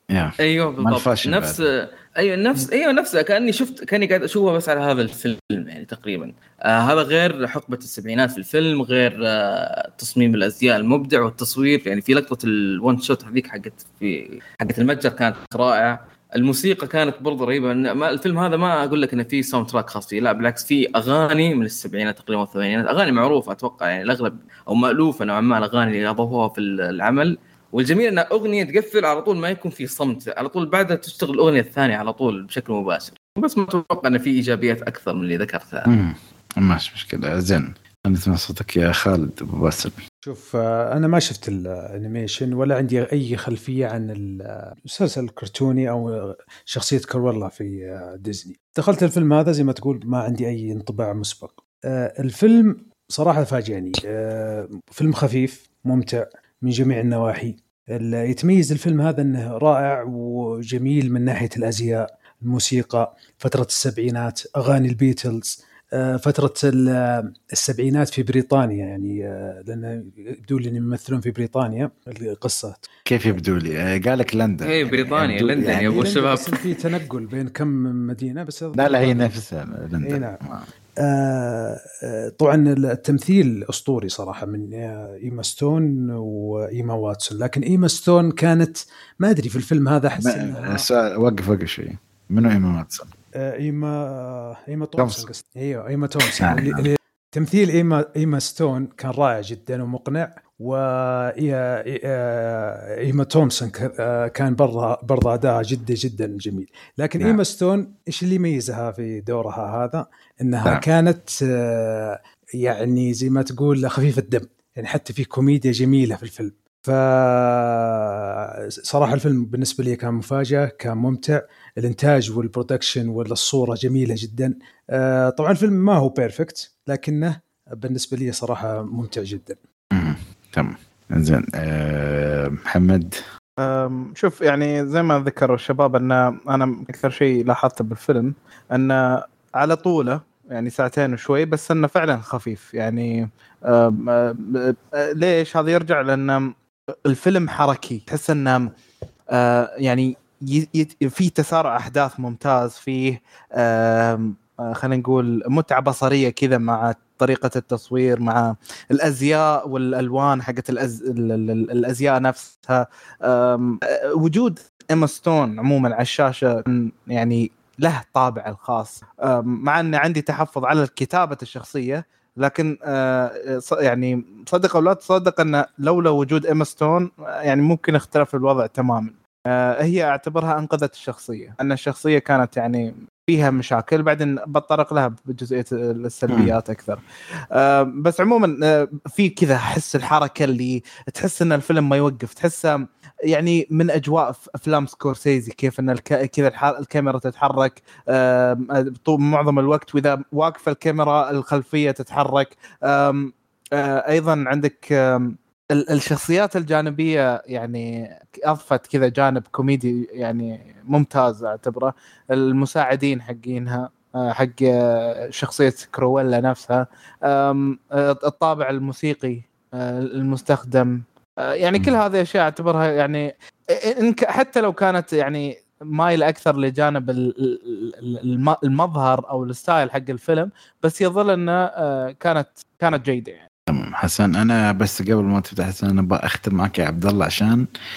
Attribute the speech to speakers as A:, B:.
A: أيوه بالضبط. نفس أيوه نفس أيوه نفس كأني شفت كأني قاعد أشوفه بس على هذا الفيلم يعني تقريبا. آه هذا غير حقبة السبعينات في الفيلم غير آه تصميم الأزياء المبدع والتصوير. يعني في لقطة الون شوت هذيك حقت في حقت المتجر كانت رائعة. الموسيقى كانت برضه رهيبة. ما الفيلم هذا ما أقول لك إنه في ساوند تراك خاص فيه. لا بالعكس في أغاني من السبعينات تقريبا والثمانينات. أغاني معروفة أتوقع يعني الأغلب أو مألوفة نوعا ما الأغاني اللي أضافوها في العمل. والجميل إن أغنية تقفل على طول ما يكون في صمت. على طول بعدها تشتغل الأغنية الثانية على طول بشكل مباشر. بس ما أتوقع إن في إيجابيات أكثر من اللي ذكرتها.
B: مم. ماشي مشكلة. زين. نسمع صوتك يا خالد أبو باسل.
C: شوف آه، أنا ما شفت الانيميشن ولا عندي أي خلفية عن المسلسل الكرتوني أو شخصية كارولا في آه، ديزني. دخلت الفيلم هذا زي ما تقول ما عندي أي انطباع مسبق. آه، الفيلم صراحة فاجأني آه، فيلم خفيف ممتع. من جميع النواحي ال- يتميز الفيلم هذا إنه رائع وجميل من ناحية الأزياء الموسيقى فترة السبعينات أغاني البيتلز آه، فترة ال- السبعينات في بريطانيا يعني آه، لأن يبدو لي إنهم يمثلون في بريطانيا القصة
B: كيف يبدو لي؟ آه، قال لك لندن
A: إيه، بريطانيا،
B: يبدو-
A: لندن يا
B: يعني
C: لندن
A: الشباب.
C: في تنقل بين كم مدينة بس
B: لا لا هي نفسها لندن
C: إيه، نعم. آه، آه، طبعا التمثيل أسطوري صراحة من آه، إيما ستون وإيما واتسون. لكن إيما ستون كانت ما أدري في الفيلم هذا
B: أحس وقف وقف شوي منو ايمان واتسون؟
C: إيما إيما
B: تومسون.
C: إيوه إيما تومسون. تمثيل ايما إيما ستون كان رائع جدا ومقنع و إيما تومسون آه، كان برضه برضه اداءها جدا جدا جميل لكن
B: نعم.
C: إيما ستون إيش اللي يميزها في دورها هذا إنها
B: نعم.
C: كانت آه، يعني زي ما تقول خفيفه الدم يعني حتى في كوميديا جميلة في الفيلم ف صراحة الفيلم بالنسبة لي كان مفاجأة كان ممتع الإنتاج والبرودكشن والصورة جميلة جدا. آه، طبعا الفيلم ما هو بيرفكت لكنه بالنسبة لي صراحة ممتع جدا.
B: تمام. زين آه، محمد؟
D: شوف يعني زي ما ذكروا الشباب أن أنا أكثر شيء لاحظته بالفيلم انه على طولة يعني ساعتين وشوي بس أنه فعلا خفيف. يعني أم، أم، أه، ليش؟ هذا يرجع لأن الفيلم حركي. تحس أنه يعني في تسارع أحداث ممتاز فيه أه، خلينا نقول متعة بصرية كذا مع طريقة التصوير مع الأزياء والألوان حقت الأز... ال- ال- ال- الأزياء نفسها. أه، وجود إيما ستون عموما على الشاشة يعني له طابع الخاص. مع إن عندي تحفظ على كتابه الشخصية لكن ص- يعني صدق أو لا تصدق إن لولا وجود إيما ستون يعني ممكن اختلف الوضع تماما. هي اعتبرها أنقذت الشخصية أن الشخصية كانت يعني فيها مشاكل بعدين بتطرق لها بجزئية السلبيات أكثر آه، بس عموما آه، في كذا احس الحركة اللي تحس إن الفيلم ما يوقف تحسه يعني من أجواء أفلام سكورسيزي كيف إن. كذا. الكاميرا تتحرك معظم الوقت وإذا واقفة الكاميرا الخلفية تتحرك آه، أيضا عندك الشخصيات الجانبية يعني أضفت كذا جانب كوميدي يعني ممتاز أعتبره المساعدين حقينها آه، حق آه، شخصية كرويلا نفسها آه، الطابع الموسيقي المستخدم يعني كل. هذه أشياء أعتبرها يعني حتى لو كانت يعني مايل أكثر لجانب ال- ال- ال- الم- المظهر أو الستايل حق الفيلم بس يظل انها آه، كانت كانت جيدة يعني
B: تمام. حسن أنا بس قبل ما تفتح حسن أنا أبغى أختم معك يا عبد الله عشان